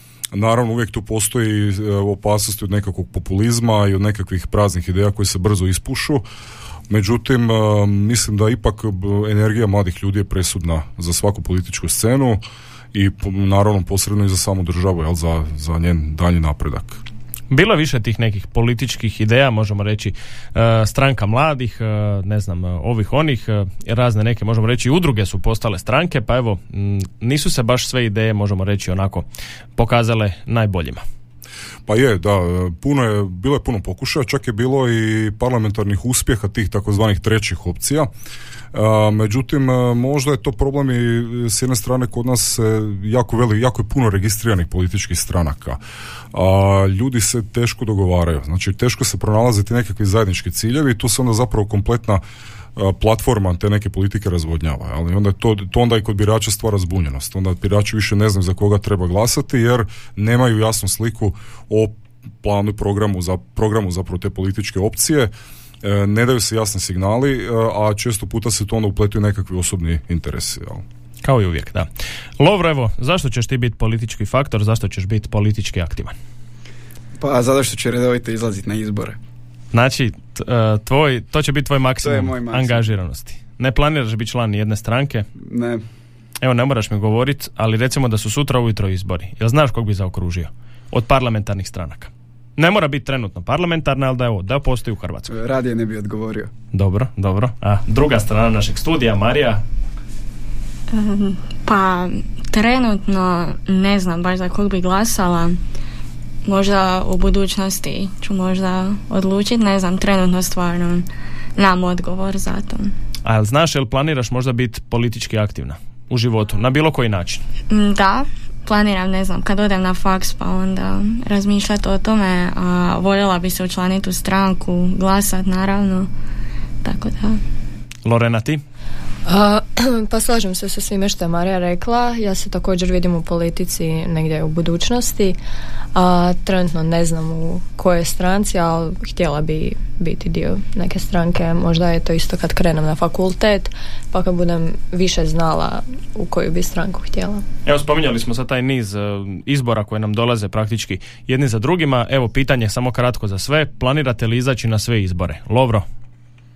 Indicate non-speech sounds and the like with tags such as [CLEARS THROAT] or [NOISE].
Naravno, uvijek tu postoji e, opasnost od nekakvog populizma i od nekakvih praznih ideja koje se brzo ispušu. Međutim, mislim da ipak energija mladih ljudi je presudna za svaku političku scenu i naravno posredno i za samu državu, jel, za, za njen dalji napredak. Bilo više tih nekih političkih ideja, možemo reći e, stranka mladih, e, ne znam, e, ovih onih, razne neke, možemo reći, udruge su postale stranke, pa evo, nisu se baš sve ideje, možemo reći, onako pokazale najboljima. Pa je, da, puno je, bilo je puno pokušaja, čak je bilo i parlamentarnih uspjeha tih takozvanih trećih opcija. Međutim, možda je to problem i s jedne strane kod nas jako veli, jako je puno registriranih političkih stranaka. A, ljudi se teško dogovaraju, znači teško se pronalaziti nekakvi zajednički ciljevi i tu se onda zapravo kompletna platforma te neke politike razvodnjava. Ali onda je to, to onda i kod birača stvara zbunjenost. Onda birači više ne znaju za koga treba glasati jer nemaju jasnu sliku o planu programu za programu zapravo te političke opcije. E, ne daju se jasni signali, e, a često puta se to onda upletuju nekakvi osobni interesi. Jel? Kao i uvijek, da. Lovro, evo, zašto ćeš ti biti politički faktor, zašto ćeš biti politički aktivan? Pa zato što će redovito izlaziti na izbore. Znači, e, tvoj, to će biti tvoj maksimum, maksimum angažiranosti. Ne planiraš biti član jedne stranke? Ne. Evo, ne moraš mi govoriti, ali recimo da su sutra ujutro izbori. Jel znaš kog bi zaokružio? Od parlamentarnih stranaka. Ne mora biti trenutno parlamentarna, ali da je ovo, da postoji u Hrvatskoj. Radije ne bi odgovorio. Dobro, dobro. A druga strana našeg studija, Marija, pa trenutno ne znam baš za kog bi glasala. Možda u budućnosti ću možda odlučiti, ne znam, trenutno stvarno nam odgovor za to. A znaš, jel planiraš možda biti politički aktivna u životu, na bilo koji način? Da, planiram, ne znam, kad odem na faks pa onda razmišljati o tome, a voljela bi se učlaniti u stranku, glasat naravno, tako da. Lorena, ti? [CLEARS THROAT] pa slažem se sa svime što je Marija rekla. Ja se također vidim u politici negdje u budućnosti. A, trenutno ne znam u kojoj stranci, ali htjela bi biti dio neke stranke. Možda je to isto kad krenem na fakultet, pa kad budem više znala u koju bi stranku htjela. Evo spominjali smo sad taj niz e, izbora koje nam dolaze praktički jedni za drugima. Evo pitanje samo kratko za sve. Planirate li izaći na sve izbore? Lovro?